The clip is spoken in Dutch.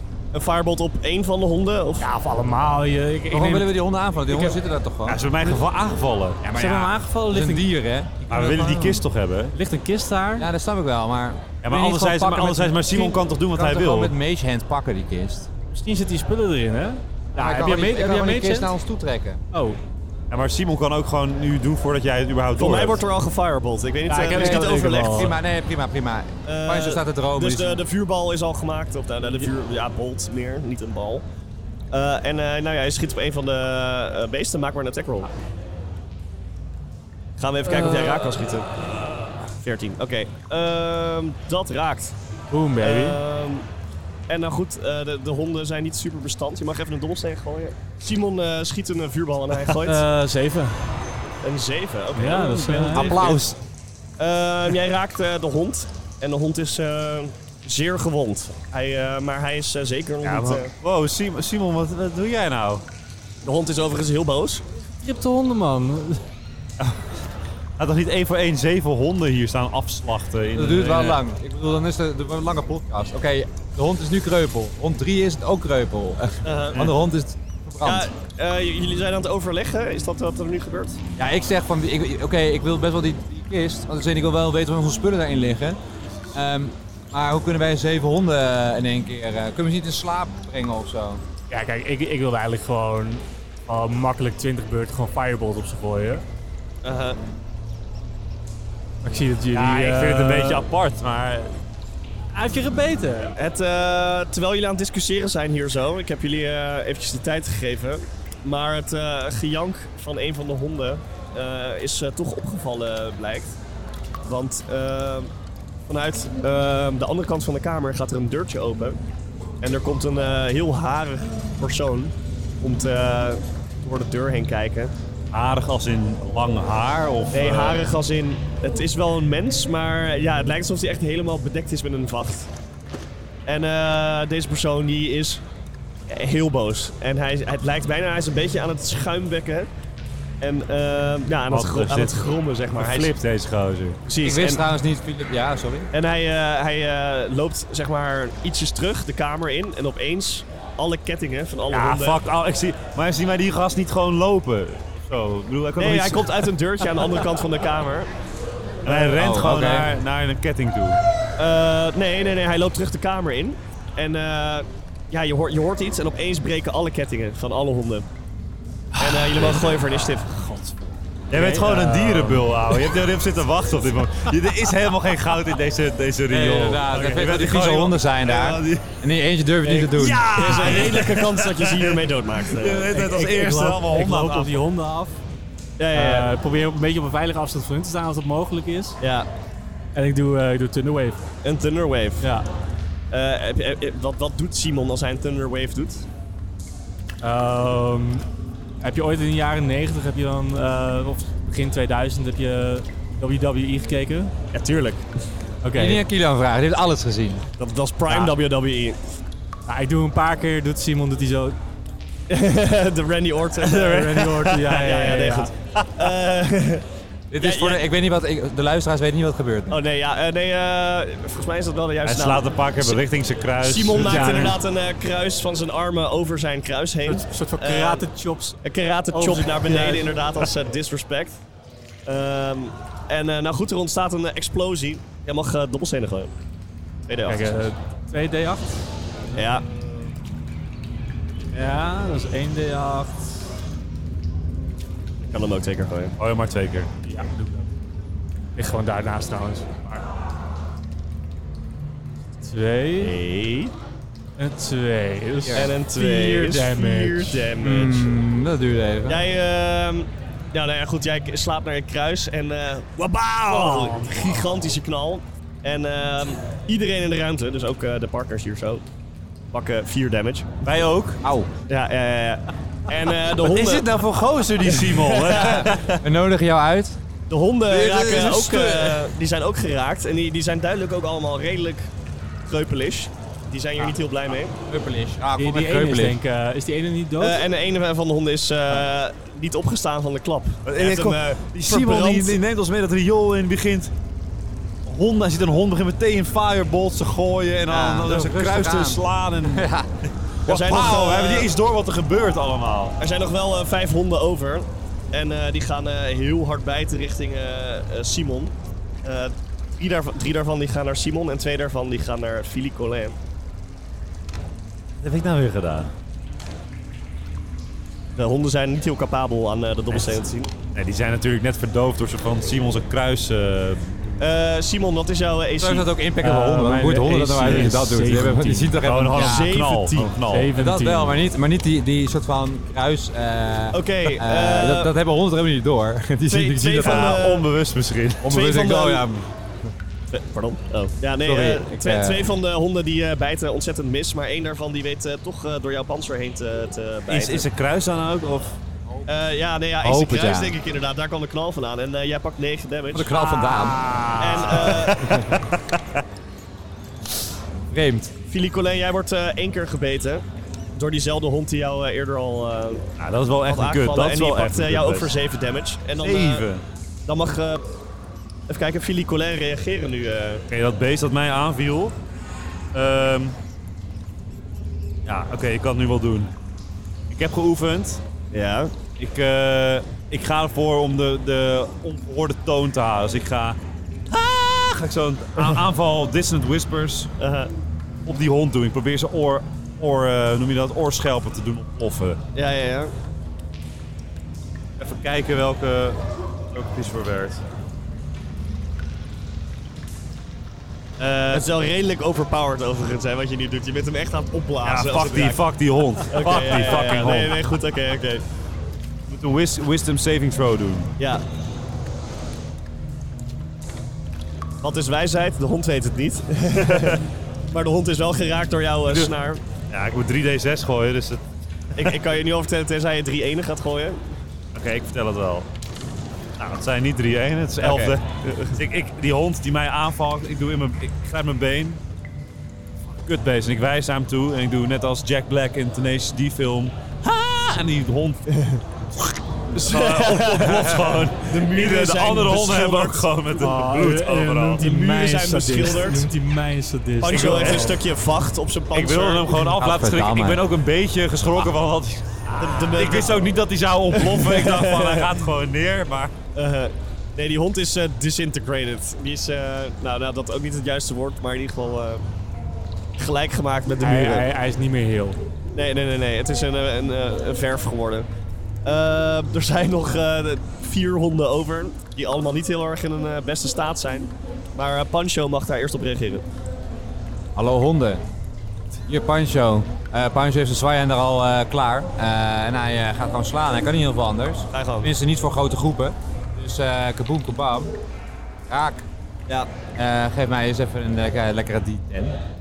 Een firebolt op één van de honden? Of? Ja, of allemaal. Je, ik, ik Waarom neem- willen we die honden aanvallen? Die honden zitten daar toch Hij gewoon? is bij mij geva- aangevallen. Ja, maar, maar ja, ze hebben hem aangevallen. Dat is Ligt een een, dier, hè? Die kunnen we willen die gewoon- kist toch hebben? ligt een kist daar. Ja, dat snap ik wel, Ja, maar... Kun maar je niet gewoon anderzijds, maar, pakken met- anderzijds, maar Simon kan toch doen wat kan hij toch gewoon wil? met mage hand pakken, die kist? Misschien zitten die spullen erin, hè? Hij Ja, heb kan jij gewoon die- mee? hij kan Heb gewoon jij die kist mee? naar ons toe trekken. Oh, Ja, maar Simon kan ook gewoon nu doen voordat jij het überhaupt Voor door mij hebt. wordt er al gefirebolt. Ik weet niet, Ja, eh, ik heb het is het niet ook overlegd. Oh. wel. Prima, nee, prima, prima. Eh, Pancho staat te dromen. Dus die- de, de vuurbal is al gemaakt. Of nou, de vuur, ja, bolt meer, niet een bal. Eh, en eh, nou ja, je schiet op een van de eh, beesten, maak maar een attack roll. Gaan we even kijken of jij raak kan schieten. 14, oké. Ehm, dat raakt. boom baby. Ehm, en nou goed, eh, de, de honden zijn niet super bestand. Je mag even een dobbelsteen gooien. Simon eh, schiet een eh, vuurbal en hij gooit Eh, Zeven. een 7. Oké, ja, dat is, ben eh, tegen. Applaus. Ehm, jij raakt eh, de hond. En de hond is eh, zeer gewond. Hij, eh, maar hij is eh, zeker nog Ja, niet... maar- eh, Wow, Simon, Simon wat, wat doe jij nou? de hond is overigens heel boos. Tripte honden, man. Had toch niet één voor één zeven honden hier staan afslachten? In Dat de- duurt wel in- lang. Ik bedoel, dan is het een een lange podcast. Oké, de hond is nu kreupel. Hond 3 is het ook kreupel. Eh, Andere hond is verbrand. ja, Ja, eh, j- jullie zijn aan het overleggen. Is dat wat er nu gebeurt? ik zeg van, ik- oké, ik wil best wel die, die kist. Want ik weet ik wil wel weten waar onze spullen daarin liggen. Ehm, maar hoe kunnen wij zeven honden eh, in één keer... eh, kunnen we ze niet in slaap brengen of zo? Ja, kijk, ik, ik wilde eigenlijk gewoon al makkelijk 20 beurten gewoon firebolt op ze gooien. Eh, Maar ik zie dat jullie... Ja, ik vind het een eh, beetje apart, maar... Hij heeft je gebeten. het, eh, terwijl jullie aan het discussiëren zijn hier zo... Ik heb jullie eh, eventjes de tijd gegeven. Maar het eh, gejank van een van de honden eh, is eh, toch opgevallen, blijkt. Want eh, vanuit eh, de andere kant van de kamer gaat er een deurtje open. En er komt een eh, heel harig persoon. Komt eh, door de deur heen kijken. Aardig als in lang haar of... Nee, eh, harig als in... Het is wel een mens, maar ja, het lijkt alsof hij echt helemaal bedekt is met een vacht. En eh, deze persoon die is heel boos. En hij, het lijkt bijna, hij is een beetje aan het schuimbekken. En eh, ja, aan, Wat het, gro- is aan dit? het grommen, zeg maar. Hij is- Flip deze gozer. precies. Ik wist En- trouwens niet, Filip. Ja, sorry. en hij, eh, hij eh, loopt zeg maar ietsjes terug de kamer in en opeens alle kettingen van alle Ja, honden. fuck. al- ik zie, maar zien wij die gast niet gewoon lopen? Zo, ik bedoel, hij kan Nee, nog hij iets- komt uit een deurtje aan de andere kant van de kamer. en hij rent Oh, gewoon oké. naar, naar een ketting toe. Eh, nee, nee, nee, hij loopt terug de kamer in. En eh, ja, je hoort, je hoort iets en opeens breken alle kettingen van alle honden. En eh, jullie mogen gooien voor initiative. God. Jij bent gewoon een dierenbul, ouwe. Je hebt erop zitten wachten op dit moment. Je- Er is helemaal geen goud in deze, deze riool. Nee, inderdaad. Oké, Dat je weet bent dat die gewoon vieze honden iemand- zijn daar. Ja, die- En die eentje durf je niet te doen. Er is een redelijke kans dat je ze hiermee doodmaakt. Je eh. weet het als Ik- ik eerste loop- allemaal ik honden loop aan op die honden af. Ja, ja, ja. Eh, probeer een beetje op een veilige afstand van hun te staan als dat mogelijk is. ja. En ik doe, eh ik doe Thunderwave. Een Thunderwave. Ja. Eh, heb je- eh, eh, wat, wat doet Simon als hij een Thunderwave doet? Ehm, heb je ooit in de jaren 90, heb je dan, eh, of begin 2000, heb je WWE gekeken? Ja, tuurlijk. Oké. Je niet aan Kilian vragen, die heeft alles gezien. Dat, dat is Prime E. WWE. Nou, ik doe een paar keer, doet Simon, doet hij zo. de Randy Orton. eh. Randy Orton, ja, ja, ja, ja, nee, ja. goed. Dit is Ja, voor ja. de, ik weet niet wat, ik, de luisteraars weten niet wat er gebeurt. nu. Oh nee, ja, eh, nee, eh, volgens mij is dat wel de Hij juiste naam. slaat een paar keer richting zijn kruis. Simon maakt Ja. inderdaad een eh, kruis van zijn armen over zijn kruis heen. Ehm, Een soort van karate chops. Een karate Over chop zijn naar beneden kruis. inderdaad als eh, disrespect. Ehm, en eh, nou goed, er ontstaat een eh, explosie. Jij mag eh dobbelstenen gooien. 2 Kijk, eh, 2D8. Ja, Ja, dat is 1D8. ik kan hem ook twee keer gooien. Oh ja, maar twee keer. Ja, doe ik dat. Ligt gewoon daarnaast trouwens. Maar... Twee. Eén. En twee. Dus En een 2 Vier is damage. Mm. 4 damage. Hmm, dat duurde even. Jij, ehm ja, nou ja, goed, jij slaapt naar je kruis en eh wabauw, Oh. gigantische knal. En ehm, iedereen in de ruimte, dus ook eh, de partners hier zo, pakken 4 damage. Wij ook. Auw. Ja, ja, ja. ja. En eh, de Is honden, dit nou voor gozer, die Simon? We nodigen jou uit. de honden dit is raken een ook, stu- eh, die zijn ook geraakt en die, die zijn duidelijk ook allemaal redelijk kreupelish. Die zijn Ah. hier niet heel blij mee. Kreupelish. Ah, Die, kom met die ene is, kreupelish. denk, ik, eh, is die ene niet dood? Eh, en de ene van de honden is eh, niet opgestaan van de klap. Hij heeft kom- hem, eh, Die Simon die, verbrand. die neemt ons mee dat riool in begint. Honden, hij ziet een hond, begint meteen firebolts te gooien en dan, Ja, dan doe zijn rustig kruis te aan. slaan. En... Ja. Er zijn nog, Wauw, eh, we hebben niet eens door wat er gebeurt allemaal. Er zijn nog wel eh, vijf honden over. En eh, die gaan eh, heel hard bijten richting eh, eh, Simon. Eh, drie, daarvan, drie daarvan die gaan naar Simon en twee daarvan die gaan naar Philippe Collin. Wat heb ik nou weer gedaan? De honden zijn niet heel capabel aan eh, de dobbelsteen te zien. Nee, die zijn natuurlijk net verdoofd door soort van Simon zijn kruis. eh, Eh, Simon, wat is jouw eh, AC? Zo is dat ook impeccable Eh, honden. mijn Hoe moet honden dat nou AC eigenlijk dat is doet? Die hebben- Die 17. ziet toch E gewoon even... een harde Ja. Oh, knal. 17. Een knal. Zeven. Dat 17. wel, maar niet, maar niet die, die soort van kruis... eh, Oké, eh, eh, dat, dat hebben honden er helemaal niet door. Die zien, die zien twee dat van aan. de- Ah, onbewust misschien. Onbewust van denk ik, de- oh ja, Eh, Pardon? Oh. Ja, nee, Sorry, eh, ik, twee, eh, twee van de honden die eh, bijten ontzettend mis. Maar één daarvan die weet eh, toch eh, door jouw panzer heen te, te bijten. Is, is een kruis dan ook? Of? Eh, ja, nee, ja, Hoop AC het, kruis ja. denk ik inderdaad. Daar kwam de knal vandaan. En eh, jij pakt 9 damage. wat een knal vandaan. En Ah. eh Vreemd. Philippe Collin, jij wordt eh, één keer gebeten. Door diezelfde hond die jou eh, eerder al eh Nou, dat is wel echt had een kut. aangevallen. Dat En is die wel pakt echt eh, een jou ook kut. voor 7 damage. En dan, eh, Even. dan mag... eh, even kijken, Philippe Collin reageren nu. eh. Oké, dat beest dat mij aanviel. Ehm, ja, oké, ik kan het nu wel doen. Ik heb geoefend. ja. Ik, eh, ik ga ervoor om de, de ongehoorde toon te halen. Dus ik ga. Ah, ga ik zo'n a- aanval dissonant whispers Uh-huh. op die hond doen. Ik probeer zijn oor, oor eh, noem je dat, oorschelpen te doen ontploffen. ja, ja, ja. Even kijken welke, welke het is voor werkt. Eh, het is wel redelijk overpowered overigens, hè, wat je nu doet. Je bent hem echt aan het Ja, opblazen. als fuck het die, raakt. fuck die hond. Oké, fuck ja, die ja, ja, fucking hond. Nee, nee, goed, oké, oké. Ik moet een wis- wisdom saving throw doen. Ja. Wat is wijsheid? De hond weet het niet. maar de hond is wel geraakt door jouw eh, Dus- snaar. Ja, ik moet 3d6 gooien, dus het... ik, ik kan je nu al vertellen, tenzij je drie ene gaat gooien. Oh, Oké, ik vertel het wel. Nou, het zijn niet 3-1, het is 11. Oké. Dus ik, ik, die hond die mij aanvalt, ik, doe in mijn, ik grijp mijn been. Kutbeest. En ik wijs naar hem toe en ik doe net als Jack Black in Tenacious D-film. Ha! En die hond... Dus oh, gewoon ontplopt gewoon. De, de, zijn andere honden hebben ook beschilderd. gewoon met Ah, een Eh, bloed overal. Die muren muren zijn zijn beschilderd. beschilderd. Noemt die mij een sadist. Oh, die Ik wil zo heeft een echt- stukje vacht op zijn panzer. Ik wilde hem gewoon af laten schrikken. Ik Gadverdamme. ben ook een beetje geschrokken van wat... De- de- Ik wist ook niet dat hij zou ontploffen. Ik dacht van, hij gaat gewoon neer, maar... Eh, nee, die hond is eh, disintegrated. Die is, eh, nou, nou, dat ook niet het juiste woord, maar in ieder geval eh, gelijk gemaakt met de hij, muren. hij, hij is niet meer heel. Nee, nee, nee, nee. Het is een, eh, een, eh, een verf geworden. Eh, er zijn nog eh, vier honden over, die allemaal niet heel erg in hun eh, beste staat zijn. Maar eh, Pancho mag daar eerst op reageren. Hallo honden. Hier Pancho. Eh, Pancho heeft zijn zwaaiender al eh, klaar. Eh, en hij eh, gaat gewoon slaan. Hij kan niet heel veel anders. Ga gewoon. Tenminste niet voor grote groepen. Dus eh kaboom kabam. Raak. Ja, Eh, geef mij eens even een lekkere, lekkere die.